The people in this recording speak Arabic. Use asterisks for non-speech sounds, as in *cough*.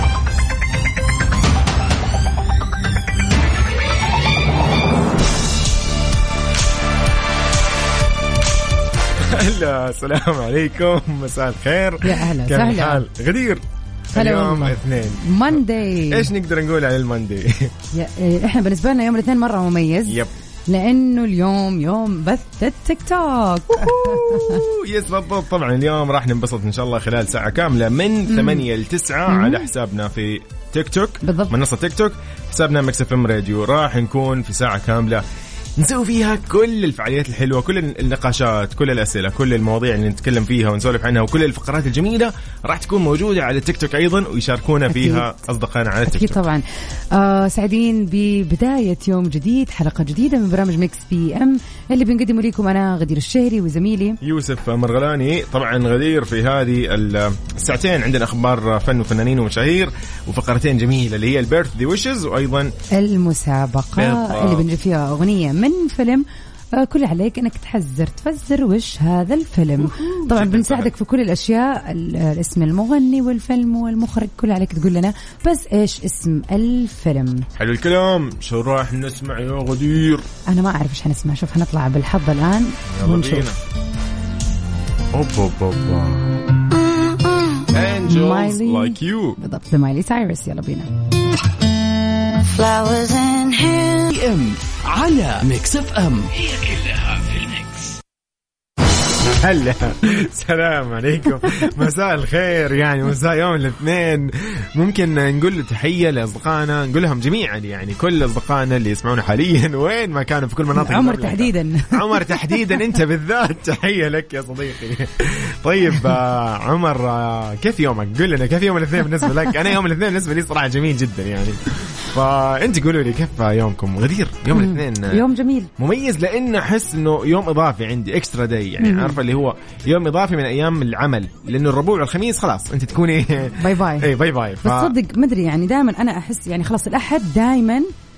*laughs* هلا السلام عليكم مساء الخير يا أهلا كيف وسهلا. الحال غدير هلا اليوم والله. اثنين موندي ايش نقدر نقول عن الماندي احنا بالنسبه إيه، لنا يوم الاثنين مره مميز يب لانه اليوم يوم بث التيك توك أوه، يس بالضبط طبعا اليوم راح ننبسط ان شاء الله خلال ساعه كامله من 8 ل 9 على حسابنا في تيك توك بالضبط. منصه تيك توك حسابنا مكس اف ام راديو راح نكون في ساعه كامله نسوي فيها كل الفعاليات الحلوه كل النقاشات كل الاسئله كل المواضيع اللي نتكلم فيها ونسولف عنها وكل الفقرات الجميله راح تكون موجوده على تيك توك ايضا ويشاركونا فيها اصدقائنا على تيك اكيد توك طبعا آه سعيدين ببدايه يوم جديد حلقه جديده من برامج ميكس بي ام اللي بنقدمه لكم انا غدير الشهري وزميلي يوسف مرغلاني طبعا غدير في هذه الساعتين عندنا اخبار فن وفنانين ومشاهير وفقرتين جميله اللي هي البيرث دي ويشز وايضا المسابقه بالضبط. اللي بنجيب فيها اغنيه من فيلم آه، كل عليك انك تحزر تفزر وش هذا الفيلم طبعا جداً بنساعدك سهل. في كل الاشياء ال- آه، اسم المغني والفيلم والمخرج كل عليك تقول لنا بس ايش اسم الفيلم حلو الكلام شو راح نسمع يا غدير انا ما اعرف ايش حنسمع شوف حنطلع بالحظ الان يلا بينا ونشوف اوبا بابا انجلز مايلي. لايك يو بالضبط لمايلي سايرس يلا بينا Flowers in hand. بي ام على ميكس اف ام هلا *laughs* سلام عليكم مساء الخير يعني مساء يوم الاثنين ممكن نقول له تحيه لاصدقائنا نقول لهم جميعا يعني كل اصدقائنا اللي يسمعونا حاليا وين ما كانوا في كل مناطق عمر المملكة. *laughs* تحديدا عمر تحديدا انت بالذات *laughs* تحيه لك يا صديقي طيب آه، عمر آه، كيف يومك قل لنا كيف يوم الاثنين بالنسبه لك انا يوم الاثنين بالنسبه لي صراحه جميل جدا يعني فانت قولوا لي كيف يومكم غدير يوم الاثنين آه، يوم جميل مميز لان احس انه يوم اضافي عندي اكسترا داي يعني عارفه اللي هو يوم اضافي من ايام العمل لانه الربوع والخميس خلاص انت تكوني إيه، باي باي اي باي باي ف... بس صدق ما ادري يعني دائما انا احس يعني خلاص الاحد دائما